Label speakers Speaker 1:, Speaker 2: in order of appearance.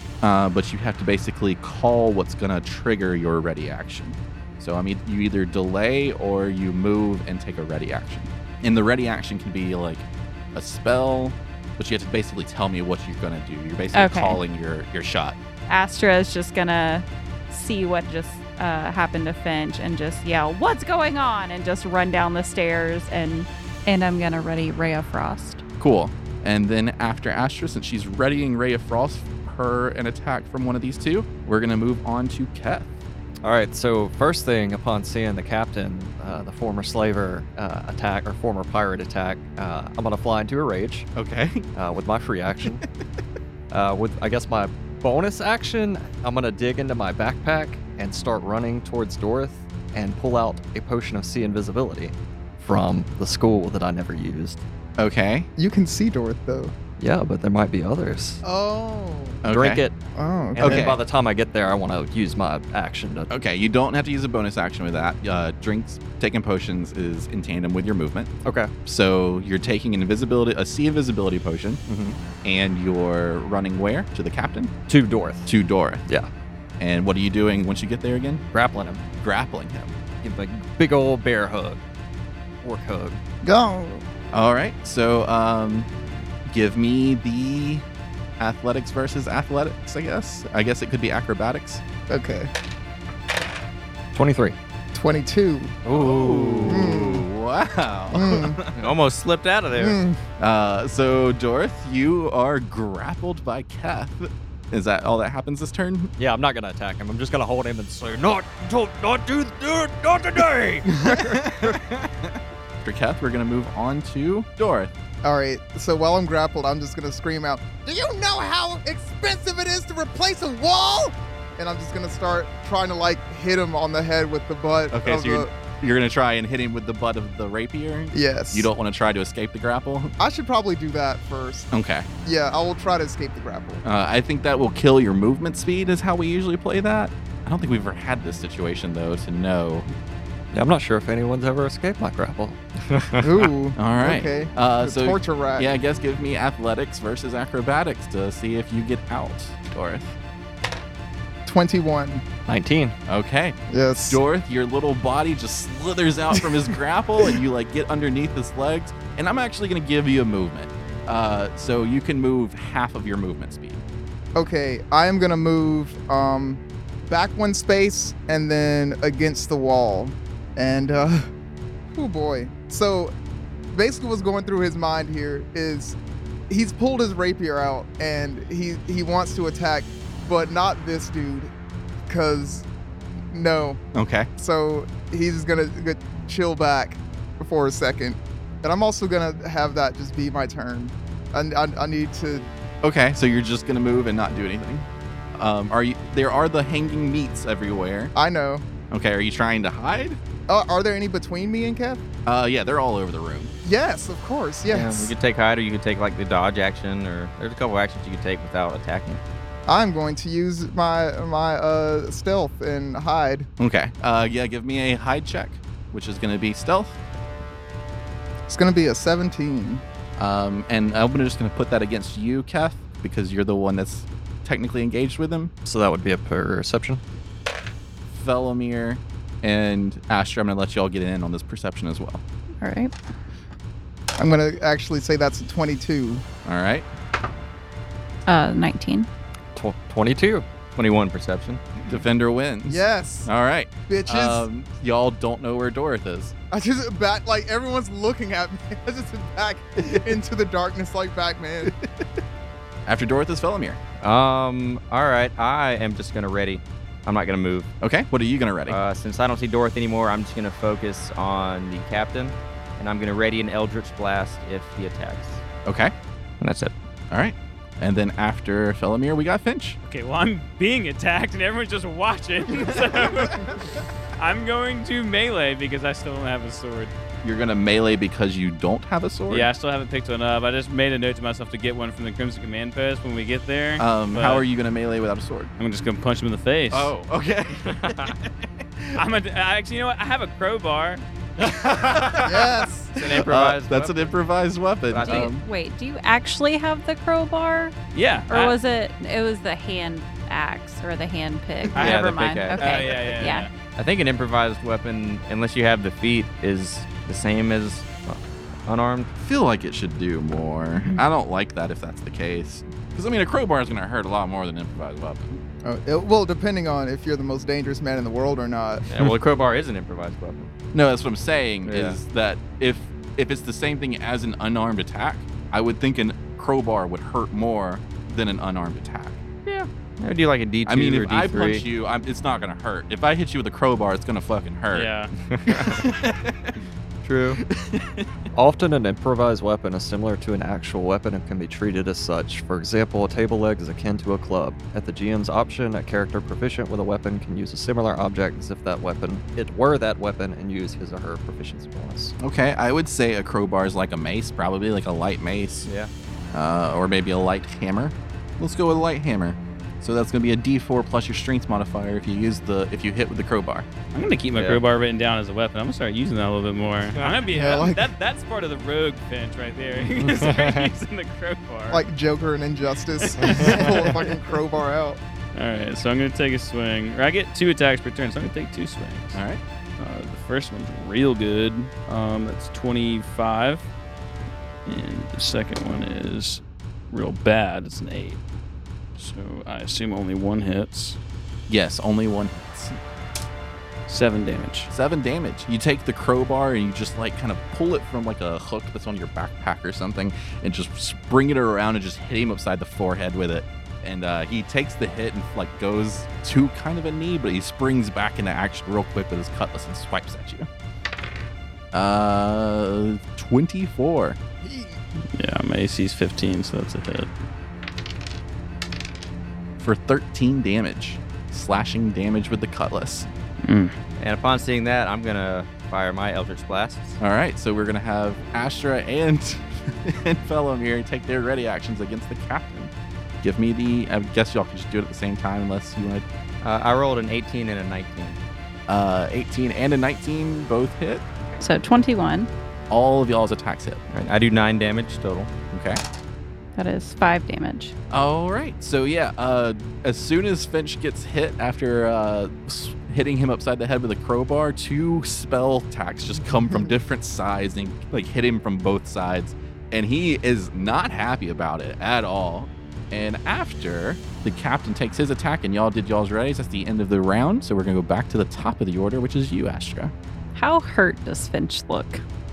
Speaker 1: uh, but you have to basically call what's going to trigger your ready action. So, I mean, you either delay or you move and take a ready action. And the ready action can be like a spell, but you have to basically tell me what you're going to do. You're basically
Speaker 2: Okay.
Speaker 1: calling your, your shot.
Speaker 2: Astra is just gonna see what just uh, happened to Finch and just yell, "What's going on?" and just run down the stairs and and I'm gonna ready Ray of Frost.
Speaker 1: Cool. And then after Astra, since she's readying Ray of Frost, her an attack from one of these two, we're going to move on to Keth.
Speaker 3: All right. So first thing, upon seeing the captain, uh, the former slaver uh, attack or former pirate attack, uh, I'm gonna fly into a rage
Speaker 1: Okay.
Speaker 3: uh, with my free action. uh, with I guess my bonus action, I'm gonna dig into my backpack and start running towards Dorith and pull out a potion of sea invisibility from the school that I never used.
Speaker 1: Okay.
Speaker 4: You can see Dorth though.
Speaker 3: Yeah, but there might be others.
Speaker 4: Oh.
Speaker 1: okay.
Speaker 3: Drink it,
Speaker 4: Oh.
Speaker 3: and
Speaker 1: Okay.
Speaker 3: then by the time I get there, I want to use my action to.
Speaker 1: Okay, you don't have to use a bonus action with that. Uh, drinks, taking potions is in tandem with your movement.
Speaker 3: Okay.
Speaker 1: So you're taking an invisibility, a sea invisibility potion,
Speaker 3: Mhm.
Speaker 1: and you're running where? To the captain?
Speaker 3: To Dorith.
Speaker 1: To Dora.
Speaker 3: Yeah.
Speaker 1: And what are you doing once you get there again?
Speaker 3: Grappling him.
Speaker 1: Grappling him.
Speaker 3: Give him a big old bear hug. Orc hug.
Speaker 4: Go.
Speaker 1: All right, so um, give me the athletics versus athletics, I guess. I guess it could be acrobatics.
Speaker 4: Okay.
Speaker 3: 23.
Speaker 4: 22.
Speaker 1: Ooh.
Speaker 4: Mm.
Speaker 1: Wow.
Speaker 3: Hmm.
Speaker 4: Mm,
Speaker 5: Almost slipped out of there.
Speaker 4: mm.
Speaker 1: Uh, so, Dorth, you are grappled by Keth. Is that all that happens this turn?
Speaker 3: Yeah, I'm not going to attack him. I'm just going to hold him and say, no.
Speaker 6: Not, don't, not do, do, not today.
Speaker 1: After Keth, we're going to move on to Dorth.
Speaker 4: All right. So while I'm grappled, I'm just going to scream out, Do you know how expensive it is to replace a wall? and I'm just gonna start trying to like hit him on the head with the butt.
Speaker 1: Okay,
Speaker 3: Oh,
Speaker 4: of
Speaker 1: so you're,
Speaker 4: the-
Speaker 1: you're gonna try and hit him with the butt of the rapier.
Speaker 4: yes.
Speaker 1: You don't want to try to escape the grapple.
Speaker 4: I should probably do that first.
Speaker 1: Okay.
Speaker 4: Yeah, I will try to escape the grapple.
Speaker 1: Uh, I think that will kill your movement speed. Is how we usually play that. I don't think we've ever had this situation though to know.
Speaker 3: Yeah, I'm not sure if anyone's ever escaped my grapple.
Speaker 4: Ooh.
Speaker 1: All right.
Speaker 4: Okay.
Speaker 1: Uh,
Speaker 4: The
Speaker 1: so
Speaker 4: torture rack.
Speaker 1: yeah, I guess give me athletics versus acrobatics to see if you get out, Dorith.
Speaker 4: 21.
Speaker 3: 19.
Speaker 1: Okay.
Speaker 4: Yes.
Speaker 1: Dorth, your little body just slithers out from his grapple, and you like get underneath his legs. And I'm actually gonna give you a movement, uh, so you can move half of your movement speed.
Speaker 4: Okay, I am gonna move um, back one space and then against the wall, and uh, oh boy. So basically, what's going through his mind here is he's pulled his rapier out and he he wants to attack, but not this dude, cause no.
Speaker 1: Okay.
Speaker 4: So he's gonna go chill back for a second, and I'm also gonna have that just be my turn. I, I, I need to
Speaker 1: Okay. So you're just gonna move and not do anything. Um, are you? There are the hanging meats everywhere.
Speaker 4: I know.
Speaker 1: Okay. Are you trying to hide?
Speaker 4: Uh, are there any between me and Kev?
Speaker 1: Uh, yeah, they're all over the room.
Speaker 4: Yes, of course. Yes.
Speaker 5: you could take hide, or you could take like the dodge action, or there's a couple actions you could take without attacking.
Speaker 4: I'm going to use my my uh, stealth and hide.
Speaker 1: Okay. Uh, yeah, give me a hide check, which is going to be stealth.
Speaker 4: It's going to be a 17.
Speaker 1: Um, and I'm gonna- just going to put that against you, Kef, because you're the one that's technically engaged with him.
Speaker 3: So that would be a perception.
Speaker 1: Velomir and Astra, I'm going to let you all get in on this perception as well.
Speaker 2: All right.
Speaker 4: I'm going to actually say that's a 22.
Speaker 1: All right.
Speaker 2: Uh, 19.
Speaker 3: Tw- 22.
Speaker 5: 21 perception.
Speaker 1: Defender wins.
Speaker 4: Yes,
Speaker 1: All right.
Speaker 4: bitches.
Speaker 1: Um, y'all don't know where Dorith is.
Speaker 4: I just back like everyone's looking at me. I just back into the darkness like Batman.
Speaker 1: After Dorith is Velomir.
Speaker 5: Um. All right. I am just gonna ready. I'm not gonna move.
Speaker 1: Okay. What are you going to ready?
Speaker 5: Uh, since I don't see Dorothy anymore, I'm just gonna focus on the captain, and I'm gonna ready an Eldritch Blast if he attacks.
Speaker 1: okay.
Speaker 5: And that's it.
Speaker 1: All right. And then after Felomir, we got Finch.
Speaker 7: Okay, well, I'm being attacked and everyone's just watching. So I'm going to melee because I still don't have a sword.
Speaker 1: You're going to melee because you don't have a sword?
Speaker 7: Yeah, I still haven't picked one up. I just made a note to myself to get one from the Crimson Command Post when we get there.
Speaker 1: Um, how
Speaker 7: but
Speaker 1: are you going to melee without a sword? Oh.
Speaker 7: I'm just gonna punch him in the face.
Speaker 1: okay.
Speaker 7: I'm a, I actually, you know what? I have a crowbar.
Speaker 4: yes.
Speaker 5: It's an
Speaker 1: Uh,
Speaker 5: improvised.
Speaker 1: that's an
Speaker 5: weapon.
Speaker 1: improvised weapon.
Speaker 7: Uh,
Speaker 5: But
Speaker 2: Do you,
Speaker 1: Um,
Speaker 2: wait, do you actually have the crowbar?
Speaker 7: Yeah.
Speaker 2: Or
Speaker 7: I-
Speaker 2: was it, it was the hand axe or the hand pick?
Speaker 7: I have
Speaker 2: Never
Speaker 5: the
Speaker 2: mind.
Speaker 5: pickaxe.
Speaker 7: Oh,
Speaker 2: Okay.
Speaker 7: yeah, yeah, yeah.
Speaker 5: I think an improvised weapon, unless you have the feet, is the same as uh, unarmed.
Speaker 1: feel like it should do more. I don't like that if that's the case. Because, I mean, a crowbar is going to hurt a lot more than an improvised weapon.
Speaker 4: Oh, it- well, depending on if you're the most dangerous man in the world or not.
Speaker 5: Yeah, well, a crowbar is an improvised weapon.
Speaker 1: No, that's what I'm saying
Speaker 5: Yeah.
Speaker 1: is that if if it's the same thing as an unarmed attack, I would think an crowbar would hurt more than an unarmed attack.
Speaker 5: I would do like a D2
Speaker 1: I mean,
Speaker 5: or
Speaker 1: if
Speaker 5: D3.
Speaker 1: I punch you, I'm, it's not going to hurt. If I hit you with a crowbar, it's going to fucking hurt.
Speaker 7: Yeah.
Speaker 3: True. Often, an improvised weapon is similar to an actual weapon and can be treated as such. For example, a table leg is akin to a club. At the GM's option, a character proficient with a weapon can use a similar object as if that weapon it were that weapon and use his or her proficiency bonus.
Speaker 1: Okay, I would say a crowbar is like a mace, probably like a light mace.
Speaker 5: Yeah.
Speaker 1: Uh, or maybe a light hammer. Let's go with a light hammer. So that's going to be a D4 plus your strength modifier if you use the if you hit with the crowbar.
Speaker 7: I'm gonna keep my
Speaker 5: Yeah.
Speaker 7: crowbar written down as a weapon. I'm gonna start using that a little bit more. I'm gonna be
Speaker 4: Yeah, like-
Speaker 7: that. That's part of the rogue bench right there. You're gonna start using the crowbar.
Speaker 4: Like Joker and Injustice, pull a fucking crowbar out.
Speaker 7: All right, so I'm gonna take a swing. Or I get two attacks per turn, so I'm gonna take two swings.
Speaker 1: All right.
Speaker 7: Uh, the first one's real good. Um, that's 25, and the second one is real bad. It's an eight. So I assume only one hits.
Speaker 1: Yes, only one hits.
Speaker 7: Seven damage.
Speaker 1: Seven damage. You take the crowbar and you just like kind of pull it from like a hook that's on your backpack or something, and just spring it around and just hit him upside the forehead with it. And uh, he takes the hit and like goes to kind of a knee, but he springs back into action real quick with his cutlass and swipes at you. Uh, twenty-four.
Speaker 7: Yeah, my AC's 15, so that's a hit.
Speaker 1: for 13 damage. slashing damage with the cutlass.
Speaker 7: Mm.
Speaker 5: And upon seeing that, I'm gonna fire my Eldritch Blast.
Speaker 1: All right, so we're gonna have Astra and and Felomir take their ready actions against the captain. Give me the. I guess y'all can just do it at the same time, unless you want.
Speaker 5: Uh, I rolled an 18 and a 19.
Speaker 1: Uh, 18 and a 19 both hit.
Speaker 2: So 21.
Speaker 1: All of y'all's attacks hit.
Speaker 5: All right, I do nine damage total.
Speaker 1: Okay.
Speaker 2: That is five damage.
Speaker 1: All right. So yeah, uh, as soon as Finch gets hit after uh, s- hitting him upside the head with a crowbar, two spell attacks just come from different sides and like hit him from both sides, and he is not happy about it at all. And after the captain takes his attack and y'all did y'all's readies, that's the end of the round. So we're gonna go back to the top of the order, which is you, Astra.
Speaker 2: How hurt does Finch look?